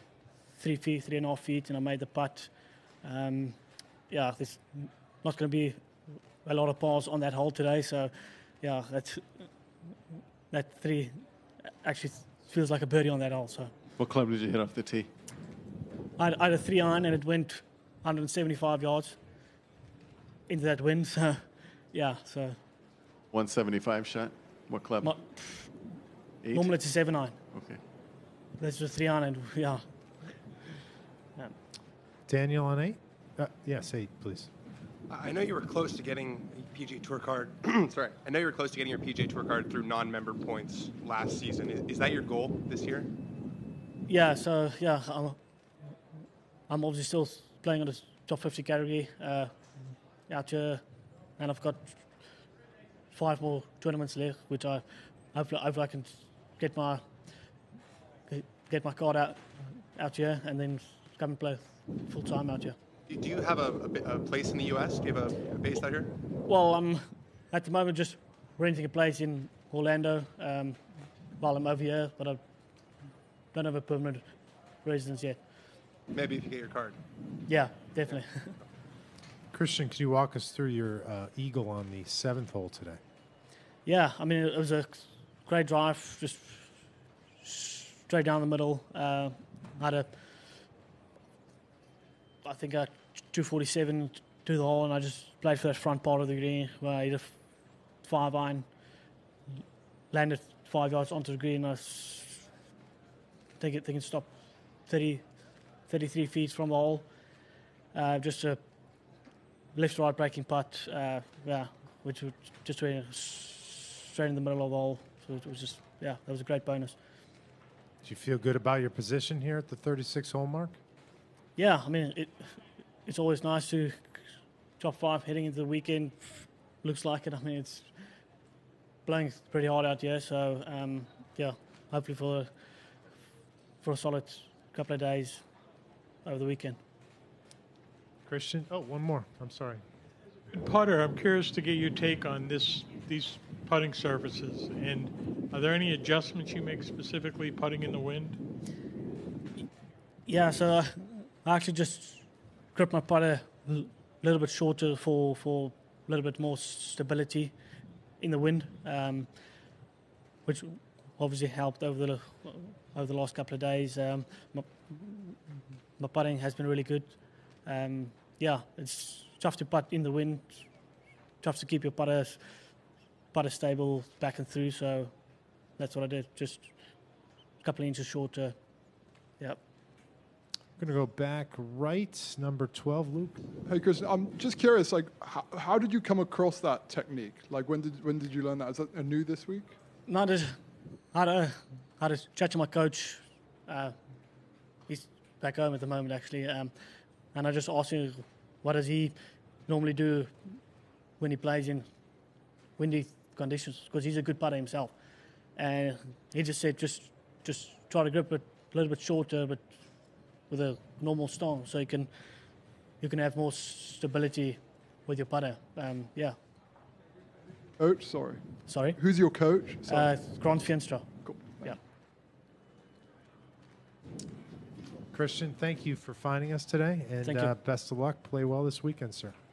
three feet, three and a half feet, and I made the putt. Um, yeah, there's not going to be a lot of pars on that hole today, so yeah, that's that three actually feels like a birdie on that hole. So What club did you hit off the tee? I had, I had a three iron and it went 175 yards into that wind. So yeah, so 175 shot. What club? mo- Eight. normally it's a seven iron. Okay. That's just three iron and yeah. Daniel on eight? Uh, yes, eight, please. I know you were close to getting a PGA Tour card. sorry, I know you were close to getting your PGA Tour card through non-member points last season. Is, is that your goal this year? Yeah, so yeah, I'm, I'm obviously still playing on the top 50 category uh, out here, and I've got five more tournaments left, which I hopefully, hopefully I can get my get my card out out here, and then come and play full time out here. Do do you have a, a a place in the U.S.? Do you have a, a base out here? Well, I'm at the moment just renting a place in Orlando um, while I'm over here, but I don't have a permanent residence yet. Maybe if you get your card. Yeah, definitely. Christiaan, could you walk us through your uh, eagle on the seventh hole today? Yeah, I mean, it was a great drive, just straight down the middle. Uh, had a, I think a 247 to the hole, and I just played for that front part of the green where I hit a f- five iron, landed five yards onto the green. I s- think it, think it stopped 30, 33 feet from the hole. Uh, just a left right breaking putt, uh, yeah, which was just went straight in the middle of the hole. So it was just, yeah, that was a great bonus. Do you feel good about your position here at the 36 hole mark? Yeah, I mean, it, it's always nice to top five heading into the weekend. Looks like it. I mean, it's blowing pretty hard out here, so um, yeah, hopefully for for a solid couple of days over the weekend. Christiaan? Oh, one more. I'm sorry. Putter, I'm curious to get your take on this these putting surfaces. And are there any adjustments you make specifically putting in the wind? Yeah, so I actually just grip my putter a little bit shorter for, for a little bit more stability in the wind, um, which obviously helped over the over the last couple of days. Um, my, my putting has been really good. Um, yeah, it's tough to putt in the wind, tough to keep your putter putter stable back and through. So that's what I did. Just a couple of inches shorter. Yeah. I'm going to go back right, number 12, Luke. Hey, Chris, I'm just curious. Like, how, how did you come across that technique? Like, when did when did you learn that? Is that a new this week? No, I just I had a, I had a chat to my coach. Uh, he's back home at the moment, actually. Um, and I just asked him, what does he normally do when he plays in windy conditions? Because he's a good putter himself. And he just said, just just try to grip it a little bit shorter, but with a normal stance, so you can you can have more stability with your putter. Um, yeah. Coach, sorry. Sorry. Who's your coach? Sorry. Uh, Grant Veenstra. cool. Yeah. Christiaan, thank you for finding us today, and uh, best of luck. Play well this weekend, sir.